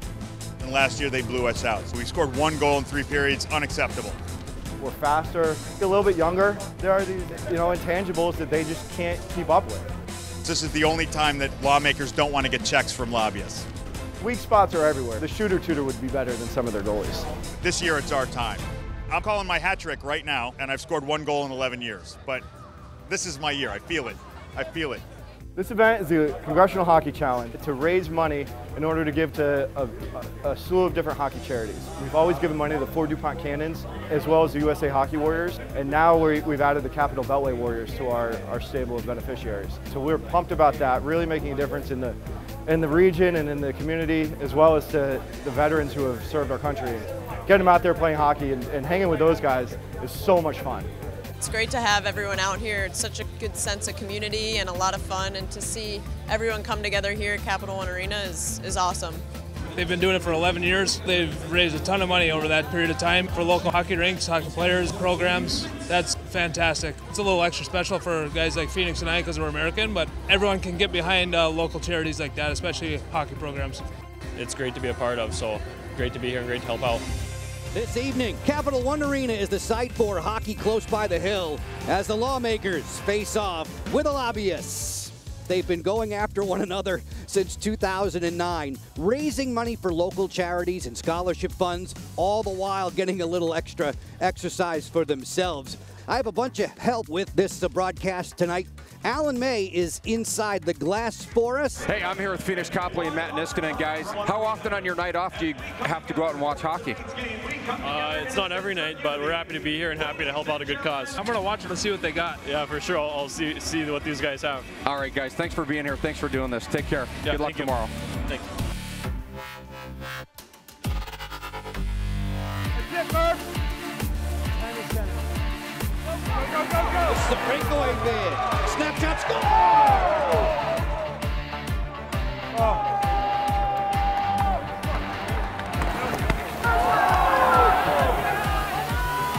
And last year they blew us out. So we scored one goal in three periods, unacceptable. We're faster, a little bit younger. There are these, you know, intangibles that they just can't keep up with. This is the only time that lawmakers don't want to get checks from lobbyists. Weak spots are everywhere. The shooter tutor would be better than some of their goalies. This year it's our time. I'm calling my hat trick right now, and I've scored one goal in 11 years. But this is my year. I feel it. I feel it. This event is the Congressional Hockey Challenge to raise money in order to give to a, a, slew of different hockey charities. We've always given money to the Fort Dupont Cannons as well as the USA Hockey Warriors, and now we, have added the Capital Beltway Warriors to our, our stable of beneficiaries. So we're pumped about that, really making a difference in the, in the region and in the community, as well as to the veterans who have served our country. Getting them out there playing hockey and, and hanging with those guys is so much fun. It's great to have everyone out here. It's such a good sense of community and a lot of fun, and to see everyone come together here at Capital One Arena is, is awesome. They've been doing it for 11 years. They've raised a ton of money over that period of time for local hockey rinks, hockey players, programs. That's fantastic. It's a little extra special for guys like Phoenix and I because we're American, but everyone can get behind uh, local charities like that, especially hockey programs. It's great to be a part of, so great to be here and great to help out. This evening, Capital One Arena is the site for hockey close by the hill as the lawmakers face off with the lobbyists. They've been going after one another since 2009, raising money for local charities and scholarship funds, all the while getting a little extra exercise for themselves. I have a bunch of help with this broadcast tonight. Alan May is inside the glass for us. Hey, I'm here with Phoenix Copley and Matt Niskanen, guys. How often on your night off do you have to go out and watch hockey? Uh, it's not every night, but we're happy to be here and happy to help out a good cause. I'm going to watch them and see what they got. Yeah, for sure. I'll, I'll, see, see what these guys have. All right, guys. Thanks for being here. Thanks for doing this. Take care. Yeah, good luck tomorrow. Thanks. This is the breakaway bid. The